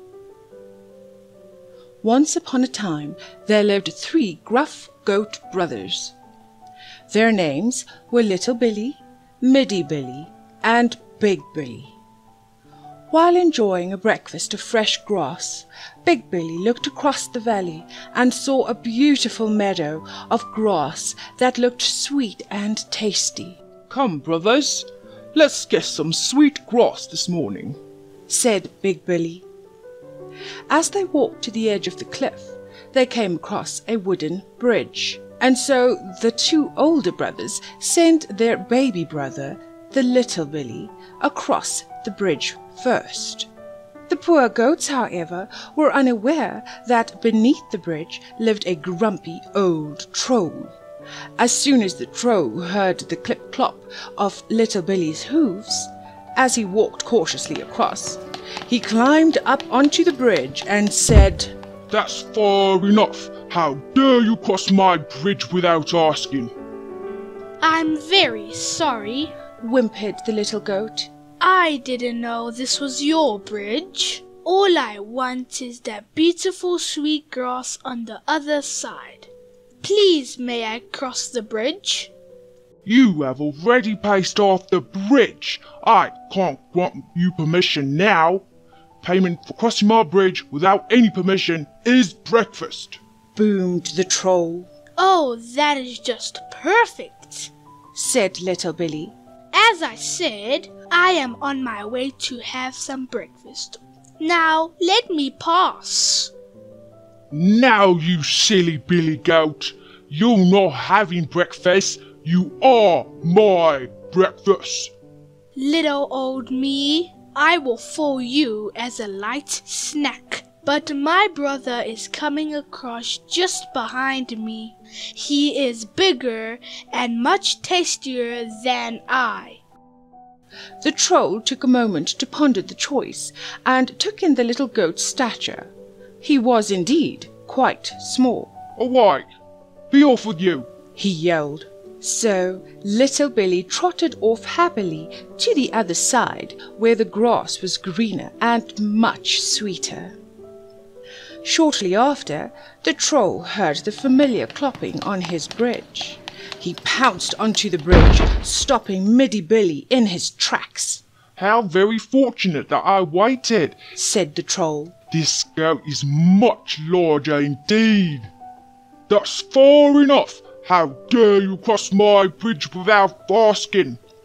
Once upon a time there lived three gruff goat brothers. Their names were Little Billy, Middy Billy, and Big Billy. While enjoying a breakfast of fresh grass, Big Billy looked across the valley and saw a beautiful meadow of grass that looked sweet and tasty. Come, brothers, let's get some sweet grass this morning, said Big Billy. As they walked to the edge of the cliff, they came across a wooden bridge, and so the two older brothers sent their baby brother, the little Billy, across the bridge first. The poor goats, however, were unaware that beneath the bridge lived a grumpy old troll. As soon as the troll heard the clip clop of little Billy's hoofs, as he walked cautiously across, he climbed up onto the bridge and said, That's far enough. How dare you cross my bridge without asking? I'm very sorry, whimpered the little goat. I didn't know this was your bridge. All I want is that beautiful sweet grass on the other side. Please may I cross the bridge? You have already passed off the bridge. I can't grant you permission now. Payment for crossing my bridge without any permission is breakfast. Boomed the troll. Oh, that is just perfect, said little Billy. As I said, I am on my way to have some breakfast. Now let me pass. Now, you silly Billy Goat, you're not having breakfast. You are my breakfast. Little old me, I will fool you as a light snack. But my brother is coming across just behind me. He is bigger and much tastier than I. The troll took a moment to ponder the choice and took in the little goat's stature. He was indeed quite small. Away! Be off with you! he yelled. So little Billy trotted off happily to the other side, where the grass was greener and much sweeter. Shortly after, the troll heard the familiar clopping on his bridge. He pounced onto the bridge, stopping Middy Billy in his tracks. How very fortunate that I waited, said the troll. This goat is much larger indeed. That's far enough. How dare you cross my bridge without asking?